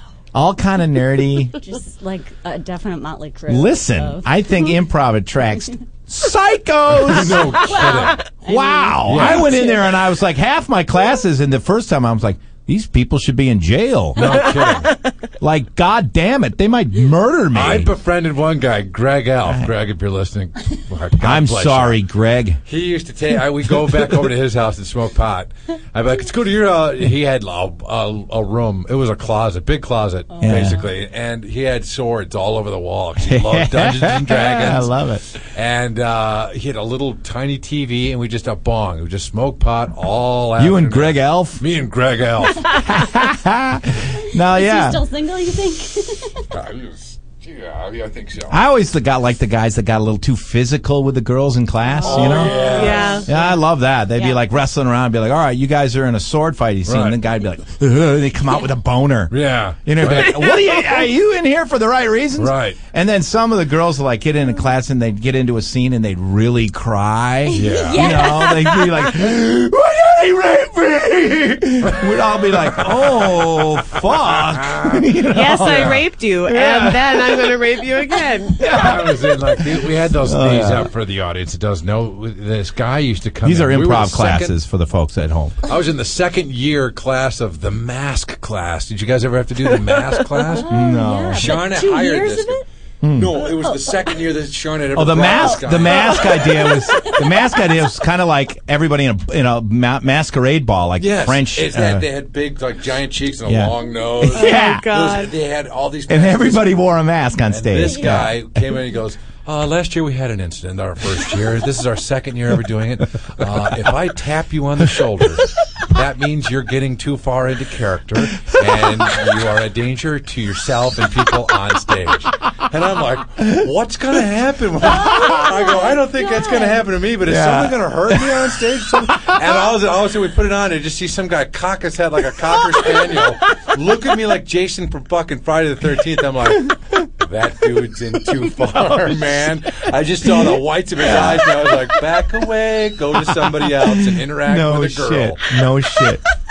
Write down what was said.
All kind of nerdy. Just like a definite Motley Crue. Listen, of- I think improv attracts psychos. no kidding. Wow. I went in there and I was like, half my classes, and the first time I was like, these people should be in jail. No kidding. Like, god damn it, they might murder me. I befriended one guy, Greg Alf. Greg, if you're listening, well, God I'm bless you. sorry, Greg. He used to take. I would go back over to his house and smoke pot. I'd be like, "Let's go to your." Uh, he had a, a, a room. It was a closet, big closet, Oh, basically, and he had swords all over the wall. 'cause He loved Dungeons and Dragons. I love it. And uh, he had a little tiny TV, and we just a bong. We just smoked pot all. You and afternoon. Greg Elf? Me and Greg Elf. No, Is yeah. he still single, you think? I was- yeah, I think so. I always got like the guys that got a little too physical with the girls in class, Oh, you know? Uh, Yeah. Yeah, I love that. They'd be Yeah. like wrestling around and be like, all right, you guys are in a sword fight. You see, Right. and the guy'd be like, Ugh, they come out with a boner. Yeah. You know, be Right. like, what are you, are you in here for the right reasons? Right. And then some of the girls would like get into class and they'd get into a scene and they'd really cry. Yeah. You know, they'd be like, why did they rape me? We'd all be like, oh, fuck. You know? Yes, I raped you, and then I'm going to rape you again. I was in like the- we had those Oh, knees up for the audience. It does know this guy used to come. These in. are We were the improv second- classes for the folks at home. I was in the second year class of the mask class. Did you guys ever have to do the mask class? No. Shauna Oh, Two hired years this. of it? Oh, No, it was the second year that Shauna had ever Hmm. Oh, the brought mask. this guy. The mask idea was the mask idea was kind of like everybody in a in a ma- masquerade ball, like Yes, French. Is that uh, they had big, like giant cheeks and a yeah. long nose? Yeah. Oh, God. Those- they had all these. and masks. everybody wore a mask on And stage. This guy came in and he goes, uh, last year we had an incident, our first year. This is our second year ever doing it. Uh, if I tap you on the shoulder, that means you're getting too far into character and you are a danger to yourself and people on stage. And I'm like, what's going to happen? I go, I don't think that's going to happen to me, but is Yeah. someone going to hurt me on stage? Some- and all of a- all of a sudden we put it on and just see some guy cock his head like a cocker spaniel. Look at me like Jason from fucking Friday the 13th. I'm like, that dude's in too far, man. I just saw the whites of his eyes, and I was like, back away, go to somebody else and interact no with shit. a girl. Oh No shit.